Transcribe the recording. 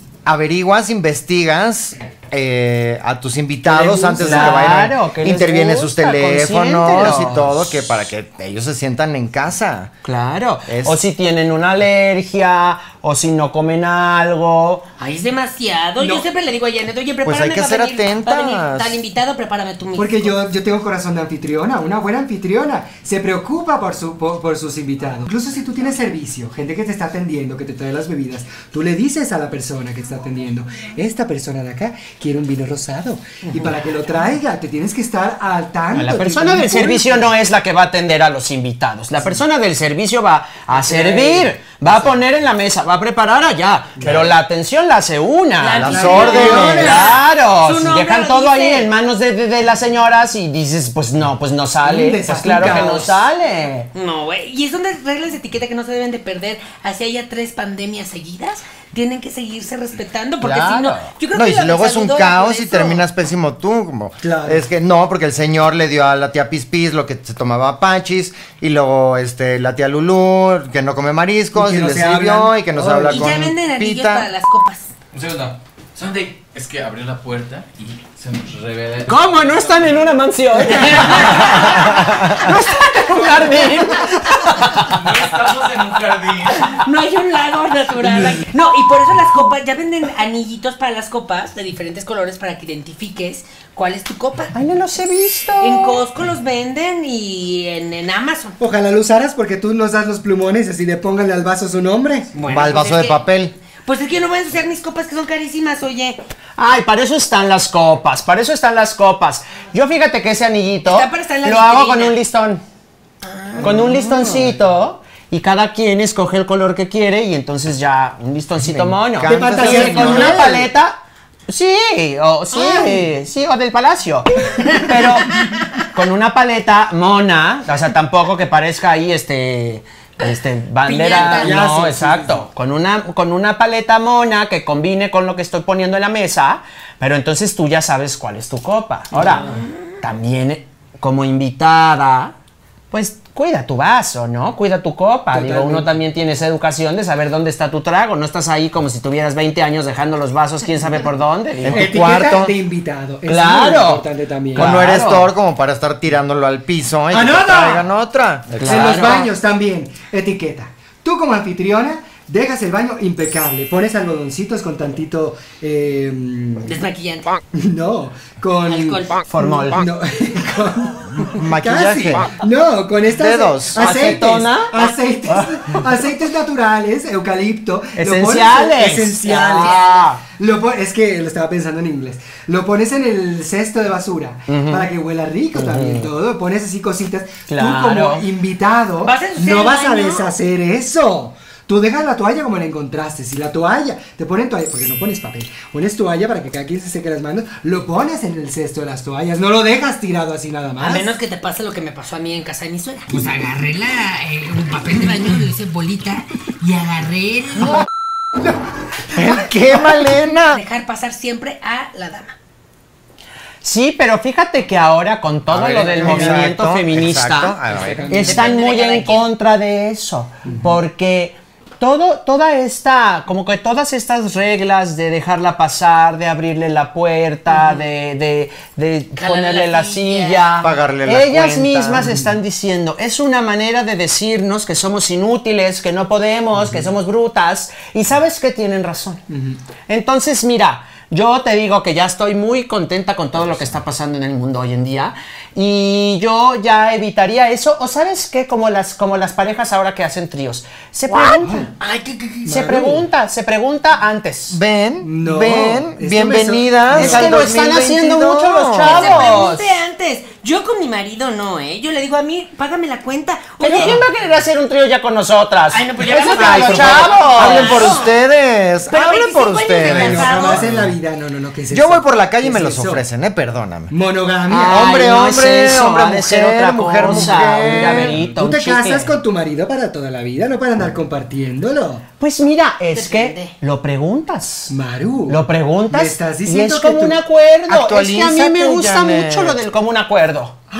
averiguas, investigas eh, a tus invitados gusta. antes de que vayan. Claro, que les Interviene sus gusta, teléfonos y todo, que para que ellos se sientan en casa. Claro. Es- O si tienen una alergia, o si no comen algo. Ay, es demasiado. Yo siempre le digo a Janet, oye, Pues prepárame hay que ser venir- atentas. Tal invitado, prepárame tú mismo. Porque yo, yo tengo corazón de anfitriona, una buena anfitriona. Se preocupa por, su, por, por sus invitados. Incluso si tú tienes servicio, gente que te está atendiendo, que te trae las bebidas, tú le dices a la persona que está atendiendo, esta persona de acá quiere un vino rosado. Y para que lo traiga, te tienes que estar al tanto. La persona del servicio no es la que va a atender a los invitados. La persona del servicio va a servir, va a poner en la mesa, va a preparar allá. Pero la atención la hace una. La Las órdenes. Claro, si dejan todo ahí en manos de, de- de las señoras y dices, pues no, pues no sale. Pues claro que no sale. No, güey. Y son de reglas de etiqueta que no se deben de perder. Así haya tres pandemias seguidas, tienen que seguirse respetando. Porque Claro. si no, yo creo No, que y luego es un caos y terminas pésimo tú, como Claro. es que no, porque el señor le dio a la tía Pispis lo que se tomaba pachis y luego este la tía Lulú que no come mariscos Y y, que no le sirvió hablan. y que no se Ay. habla Y con ya venden pita. para las copas. Un segundo. Sunday, es que abrió la puerta y se nos revela. ¿Cómo? ¿No están en una mansión? ¿No están en un jardín? No estamos en un jardín. No hay un lago natural aquí. No, y por eso las copas, ya venden anillitos para las copas de diferentes colores para que identifiques cuál es tu copa. Ay, no los he visto. En Costco los venden y en, en Amazon. Ojalá lo usaras porque tú nos das los plumones así de póngale al vaso su nombre. Bueno, Va al pues vaso de que- papel. Pues es que yo no voy a ensuciar mis copas que son carísimas, oye. Ay, para eso están las copas, para eso están las copas. Yo fíjate que ese anillito Está para estar en la lo hago con un listón. Con un listoncito y cada quien escoge el color que quiere y entonces ya un listoncito Me mono. encanta ¿Qué fantasía Entonces, con una paleta Sí, o sí, sí, o del palacio. Pero con una paleta mona, o sea, tampoco que parezca ahí este este bandera, Piñata. No, sí, sí, exacto. Con una con una paleta mona que combine con lo que estoy poniendo en la mesa, pero entonces tú ya sabes cuál es tu copa. Ahora, también como invitada pues cuida tu vaso, ¿no? Cuida tu copa. Digo, uno también tiene esa educación de saber dónde está tu trago. No estás ahí como si tuvieras 20 años dejando los vasos, quién sabe por dónde. digo. En tu Etiqueta cuarto. de invitado. Es Claro. muy importante también. O no eres. Thor como para estar tirándolo al piso y ¡Ah, que te nada! traigan otra. En los baños también, etiqueta. Tú como anfitriona dejas el baño impecable, pones algodoncitos con tantito... eh, Desmaquillante. no, con... Alcohol. Formol. No, con... Maquillaje. Casi. No, con estas Dedos. aceites, ¿Acetona? aceites, aceites naturales, eucalipto, lo pones- Esenciales. esenciales. Ah. Lo es que lo estaba pensando en inglés. Lo pones en el cesto de basura para que huela rico también todo. Pones así cositas. Claro. Tú como invitado ¿Vas no vas a deshacer eso. Tú dejas la toalla como la encontraste. Si la toalla, te ponen toalla, porque no pones papel, pones toalla para que cada quien se seque las manos, lo pones en el cesto de las toallas, no lo dejas tirado así nada más. A menos que te pase lo que me pasó a mí en casa de mi suegra. Pues agarré la, eh, un papel de baño, le hice bolita y agarré el... ¿Qué, Malena? Dejar pasar siempre a la dama. Sí, pero fíjate que ahora con todo ver, lo del exacto, movimiento feminista están muy en contra de eso, porque todo, toda esta, como que todas estas reglas de dejarla pasar, de abrirle la puerta, de, de, de Jalarle ponerle la la silla. silla, Pagarle la ellas cuenta. mismas están diciendo, es una manera de decirnos que somos inútiles, que no podemos, que somos brutas, y sabes que tienen razón. Entonces, mira, yo te digo que ya estoy muy contenta con todo lo que está pasando en el mundo hoy en día y yo ya evitaría eso. O sabes qué, como las, como las parejas ahora que hacen tríos, se preguntan, Ay, qué, qué, qué- se pregunta, se pregunta antes. Ven, No, ven, bienvenidas. Es que lo están haciendo 2022. mucho los Que chavos. se pregunte antes. Yo con mi marido no, ¿eh? Yo le digo a mí, págame la cuenta. Pero ¿quién va a querer hacer un trío ya con nosotras? Ay, no, pues ya Eso vamos a- los por favor, chavos. Hablen por ustedes. Pero Hablen 25 por años de ustedes. Casado. jamás en la vida, no, no, no, ¿qué es Yo eso? voy por la calle y ¿Qué me es los eso? ofrecen, eh, perdóname. Monogamia. Ay, Hombre, no es hombre, eso, hombre, ha de ser mujer, otra mujer, cosa, mujer. un llaverito, Tú un te chicle. casas con tu marido para toda la vida, no para andar compartiéndolo. Pues mira, es Depende. que lo preguntas. Maru. Lo preguntas Me estás y diciendo es que como tú- un acuerdo. Es que a mí Actualízate, me gusta Janet. mucho lo del común acuerdo.